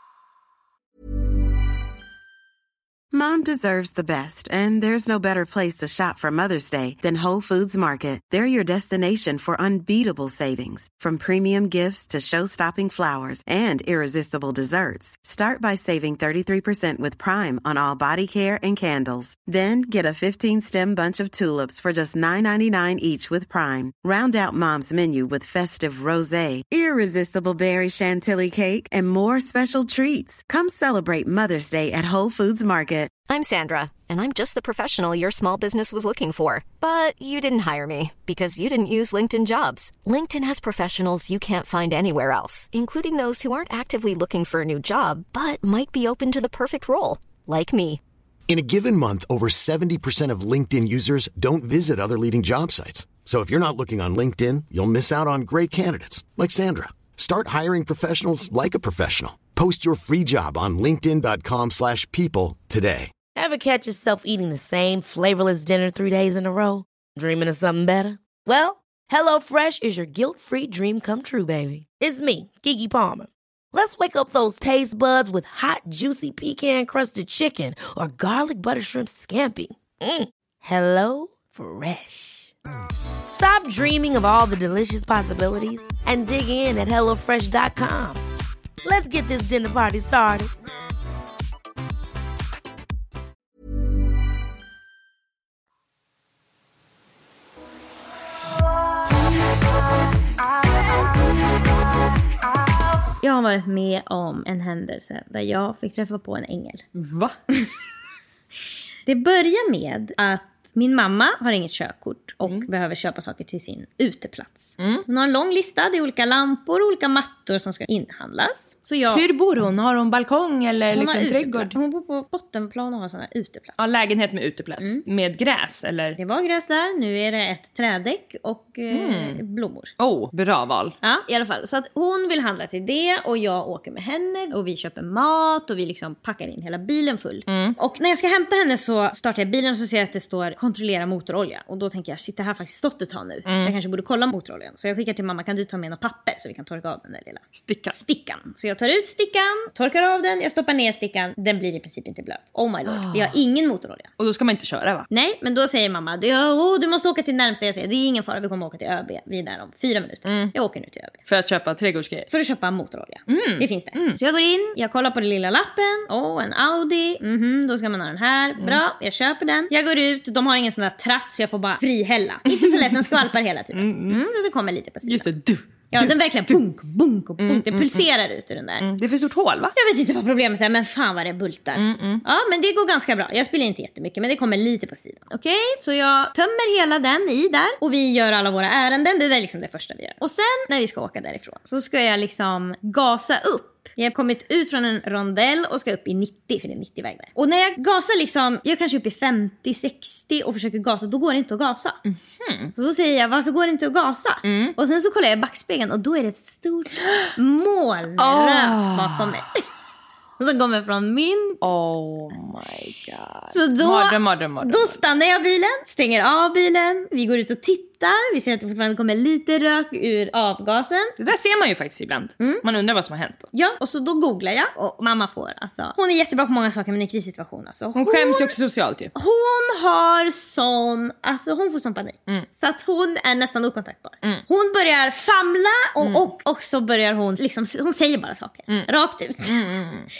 Mom deserves the best, and there's no better place to shop for Mother's Day than Whole Foods Market. They're your destination for unbeatable savings, from premium gifts to show-stopping flowers and irresistible desserts. Start by saving 33% with Prime on all body care and candles. Then get a 15-stem bunch of tulips for just $9.99 each with Prime. Round out Mom's menu with festive rosé, irresistible berry chantilly cake, and more special treats. Come celebrate Mother's Day at Whole Foods Market. I'm Sandra, and I'm just the professional your small business was looking for. But you didn't hire me because you didn't use LinkedIn jobs. LinkedIn has professionals you can't find anywhere else, including those who aren't actively looking for a new job but might be open to the perfect role, like me. In a given month, over 70% of LinkedIn users don't visit other leading job sites. So if you're not looking on LinkedIn, you'll miss out on great candidates like Sandra. Start hiring professionals like a professional. Post your free job on linkedin.com/people today. Ever catch yourself eating the same flavorless dinner three days in a row? Dreaming of something better? Well, HelloFresh is your guilt-free dream come true, baby. It's me, Kiki Palmer. Let's wake up those taste buds with hot, juicy pecan-crusted chicken or garlic butter shrimp scampi. Mm. Hello Fresh. Stop dreaming of all the delicious possibilities and dig in at HelloFresh.com. Let's get this dinner party started. Har varit med om en händelse där jag fick träffa på en ängel. Va? Det börjar med att min mamma har inget körkort och behöver köpa saker till sin uteplats. Hon har en lång lista, det är olika lampor och olika mattor som ska inhandlas. Så jag, Hur bor hon? Har hon balkong eller hon, liksom trädgård? hon bor på bottenplan och har sån här uteplats. Ja, lägenhet med uteplats. Med gräs eller? Det var gräs där, nu är det ett trädäck och eh, blommor. Oh, bra val. Ja, i alla fall. Så att hon vill handla till det och jag åker med henne och vi köper mat och vi liksom packar in hela bilen full. Och när jag ska hämta henne så startar jag bilen och så ser jag att det står kontrollera motorolja. Och då tänker jag shit det här har faktiskt stått ett tag nu. Jag kanske borde kolla motoroljan. Så jag skickar till mamma kan du ta med något papper så vi kan torka av den där lilla Sticka. stickan. Så jag tar ut stickan, torkar av den, jag stoppar ner stickan. Den blir i princip inte blöt. Oh my lord, vi har ingen motorolja. Och då ska man inte köra va? Nej, men då säger mamma åh, du måste åka till närmsta. Jag säger det är ingen fara, vi kommer åka till ÖB. Vi är där om fyra minuter. Jag åker nu till ÖB. För att köpa trädgårdsgrejer? För att köpa motorolja. Det finns det. Så jag går in, jag kollar på den lilla lappen. Åh, en Audi. Mhm, då ska man ha den här. Bra, jag köper den. Jag går ut, de har ingen sån där tratt så jag får bara frihälla. Inte så lätt, den skvalpar hela tiden. Mm, så det kommer lite på sidan. Just det, du. Ja, den verkligen bunk, bunk och bunk. Det pulserar ut ur den där. Mm, Det är för stort hål va? Jag vet inte vad problemet är, men fan vad det bultar. Ja, men det går ganska bra. Jag spelar inte jättemycket, men det kommer lite på sidan. Okej, så jag tömmer hela den i där och vi gör alla våra ärenden. Det är liksom det första vi gör. Och sen när vi ska åka därifrån så ska jag liksom gasa upp. Jag har kommit ut från en rondell och ska upp i 90, för det är 90 väg där. Och när jag gasar liksom, jag är kanske upp i 50-60 och försöker gasa, då går det inte att gasa. Så då säger jag, varför går det inte att gasa? Och sen så kollar jag i backspegeln och då är det ett stort moln rök bakom mig. Som kommer från min Oh my god. så då, Mardröm, mardröm, mardröm. då stannar jag bilen, stänger av bilen, vi går ut och tittar. Vi ser att det fortfarande kommer lite rök ur avgasen. Det där ser man ju faktiskt ibland. Man undrar vad som har hänt då. Ja, och så då googlar jag och mamma får alltså. Hon är jättebra på många saker men i krissituation alltså. Hon skäms ju också socialt ju. Hon har sån, alltså hon får sån panik. Så att hon är nästan okontaktbar. Hon börjar famla och, och också börjar hon, liksom, hon säger bara saker. Rakt ut.